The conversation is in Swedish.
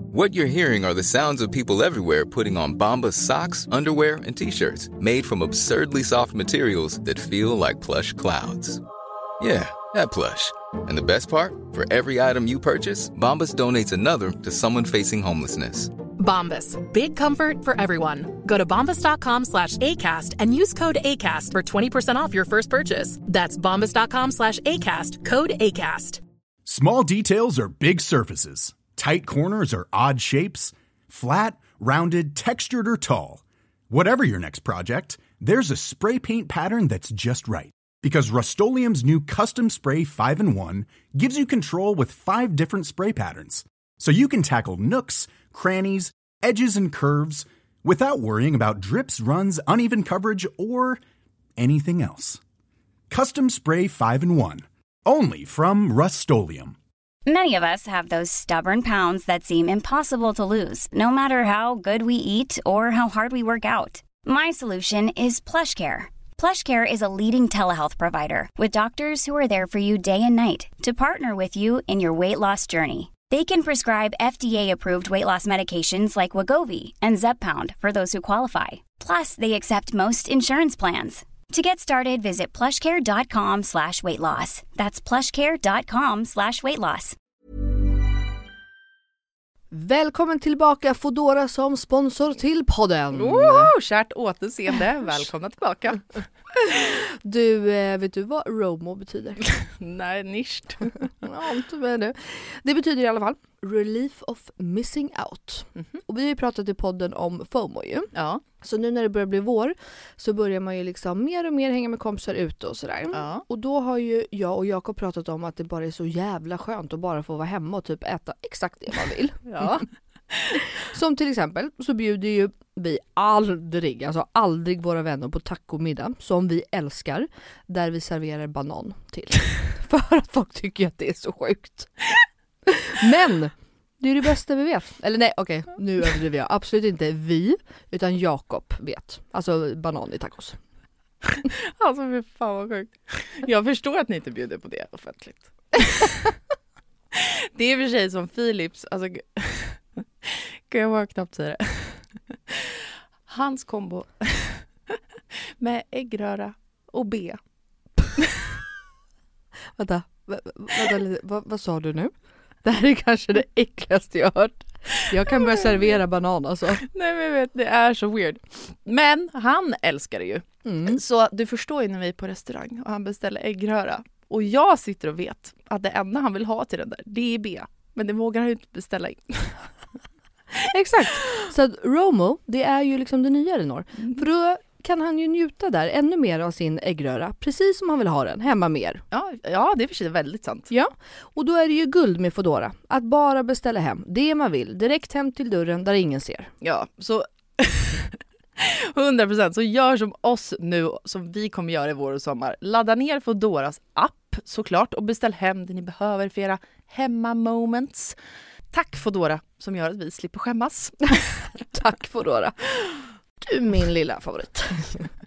What you're hearing are the sounds of people everywhere putting on Bombas socks, underwear, and t-shirts made from absurdly soft materials that feel like plush clouds. Yeah, that plush. And the best part? For every item you purchase, Bombas donates another to someone facing homelessness. Bombas. Big comfort for everyone. Go to bombas.com slash ACAST and use code ACAST for 20% off your first purchase. That's bombas.com slash ACAST. Code ACAST. Small details are big surfaces. Tight corners are odd shapes. Flat, rounded, textured, or tall. Whatever your next project, there's a spray paint pattern that's just right. Because Rust new Custom Spray 5 in 1 gives you control with five different spray patterns. So you can tackle nooks, crannies, edges, and curves without worrying about drips, runs, uneven coverage, or anything else. Custom Spray 5 and 1. Only from Rust Many of us have those stubborn pounds that seem impossible to lose, no matter how good we eat or how hard we work out. My solution is PlushCare. PlushCare is a leading telehealth provider with doctors who are there for you day and night to partner with you in your weight loss journey. They can prescribe FDA-approved weight loss medications like Wagovi and Zepbound for those who qualify. Plus, they accept most insurance plans. To get started, visit plushcare.com slash weight loss. That's plushcare.com slash weight loss. Välkommen tillbaka Fodora som sponsor till podden. Woho! Kärt återseende. Välkomna tillbaka. Du, eh, vet du vad Romo betyder? Nej, nischt. Ja, inte med nu. Det betyder i alla fall Relief of Missing Out. Och vi har ju pratat i podden om FOMO ju. Mhm. Ja. Så nu när det börjar bli vår så börjar man ju liksom mer och mer hänga med kompisar ute och sådär. ja. Och då har ju jag och Jakob pratat om att det bara är så jävla skönt att bara få vara hemma och typ äta exakt det man vill. Ja. Som till exempel så bjuder ju vi aldrig, alltså aldrig våra vänner på tacomiddag som vi älskar där vi serverar banan till. För att folk tycker att det är så sjukt. Men det är det bästa vi vet. Eller nej okej, nu överdriver jag. Absolut inte vi, utan Jakob vet. Alltså banan i tacos. Alltså fy fan vad sjukt. Jag förstår att ni inte bjuder på det offentligt. det är i och för sig som Philips, alltså g- gud jag vågar knappt säga det. Hans kombo med äggröra och B. Vänta, vä- vä- vänta lite. Vad- vad sa du nu? Det här är kanske det äckligaste jag hört. Jag kan börja servera banan alltså. Nej men jag vet, det är så weird. Men han älskar det ju. Mm. Så du förstår ju när vi är på restaurang och han beställer äggröra och jag sitter och vet att det enda han vill ha till den där, det är B. Men det vågar han ju inte beställa in. Exakt. Så att Romo, det är ju liksom det nya Elinor. För då kan han ju njuta där ännu mer av sin äggröra, precis som han vill ha den, hemma med er. Ja, ja det är i och för sig väldigt sant. Ja, och då är det ju guld med Foodora. Att bara beställa hem det man vill, direkt hem till dörren där ingen ser. Ja, så 100 procent. Så gör som oss nu, som vi kommer göra i vår och sommar. Ladda ner Foodoras app såklart och beställ hem det ni behöver för era hemma-moments. Tack Foodora som gör att vi slipper skämmas. Tack Foodora. Du min lilla favorit.